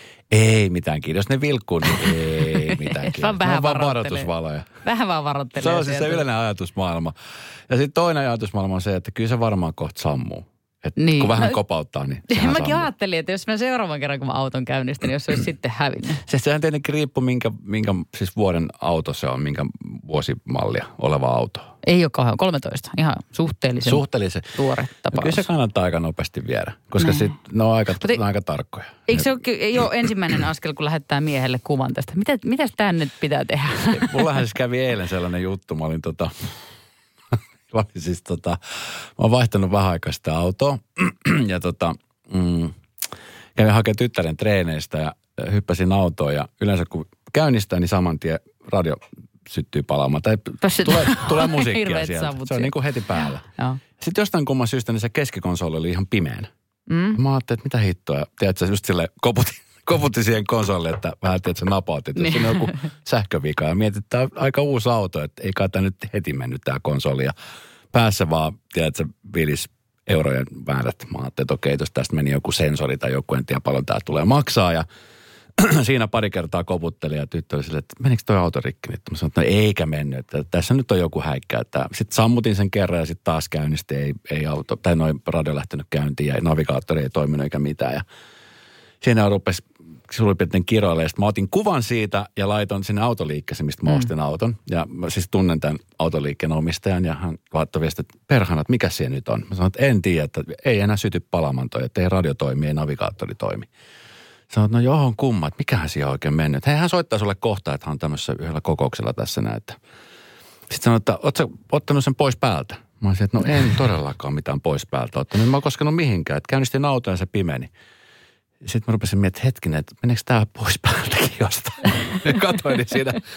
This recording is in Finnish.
ei mitään kiinni. Jos ne vilkkuu, niin ei mitään kiinni. Vaan vähän on vaan varoitusvaloja. Vähän vaan varoittelee. Se on siis se yleinen ajatusmaailma. Ja sitten toinen ajatusmaailma on se, että kyllä se varmaan kohta sammuu. Et Niin. Kun vähän No, kopauttaa, niin sehän Mäkin ajattelin, että jos mä seuraavan kerran, kun mä auton käynnistin, niin jos se olisi sitten hävinnyt. Se, sehän tietenkin riippuu, minkä, minkä siis vuoden auto se on, minkä vuosimallia oleva auto. Ei ole kauhean, 13. Ihan suhteellisen Suhteellisen. tuore No, tapaus. kyllä se kannattaa aika nopeasti viedä, koska Niin. sit, ne on aika, Mutta ne on aika tarkkoja. Eikö se ole, ole ensimmäinen askel, kun lähettää miehelle kuvan tästä? Mitä, mitäs tämä nyt pitää tehdä? Mullahan siis kävi eilen sellainen juttu. Mä olin tota, mä olin siis tota, mä oon vaihtanut vähän aikaa sitä autoa. ja tota, mm, kävin hakemaan tyttären treeneistä ja hyppäsin autoon. Ja yleensä kun käynnistää, niin saman tien radio syttyy palaamaan. Tai Tässä- tulee, tulee musiikkia sieltä. Se on niin kuin heti päällä. Joo. Sitten jostain kumman syystä niin se keskikonsoli oli ihan pimeänä. Mm. Mä ajattelin, että mitä hittoa. Ja tiedätkö, just sille koputin, koputin siihen konsolille, että vähän tiedätkö, napautit. Että Niin. on joku sähkövika. Ja mietin, että tämä on aika uusi auto, että ei kai tämä nyt heti mennyt tämä konsoli. Ja päässä vaan, tiedätkö, vilis eurojen määrät. Mä ajattelin, että okei, jos tästä meni joku sensori tai joku, en tiedä paljon tämä tulee maksaa. Ja siinä pari kertaa koputteli ja tyttö oli silleen, että menikö toi auto rikki? Nyt mä sanoin, että no eikä mennyt, että tässä nyt on joku häikkä. Sitten sammutin sen kerran ja sitten taas käynnisti, ei, ei auto, tai noin radio lähtenyt käyntiin ja navigaattori ei toiminut eikä mitään. Ja siinä rupesi suurin kiroille. Ja sit mä otin kuvan siitä ja laitoin sinne autoliikkeeseen, mistä mä ostin auton. Ja mä siis tunnen tämän autoliikkeen omistajan ja hän laittoi viesti, että perhana, että mikä siellä nyt on? Mä sanoin, että en tiedä, että ei enää syty palamaan toi, että ei radio toimi, ei navigaattori toimi. Sanoin, että no johon kumma, että mikähän siellä on oikein mennyt. Hei, hän soittaa sulle kohta, että hän on tämmöisessä yhdellä kokouksella tässä näin. että- Sitten sanoin, että ootko ottanut sen pois päältä? Mä olisin, että no en todellakaan mitään pois päältä ottanut. Mä oon koskenut mihinkään. Että käynnistin auton ja se pimeni. Sitten mä rupesin miettimään, että hetkinen, että meneekö tämä pois päältäkin jostain? Ja Katoin, niin siinä,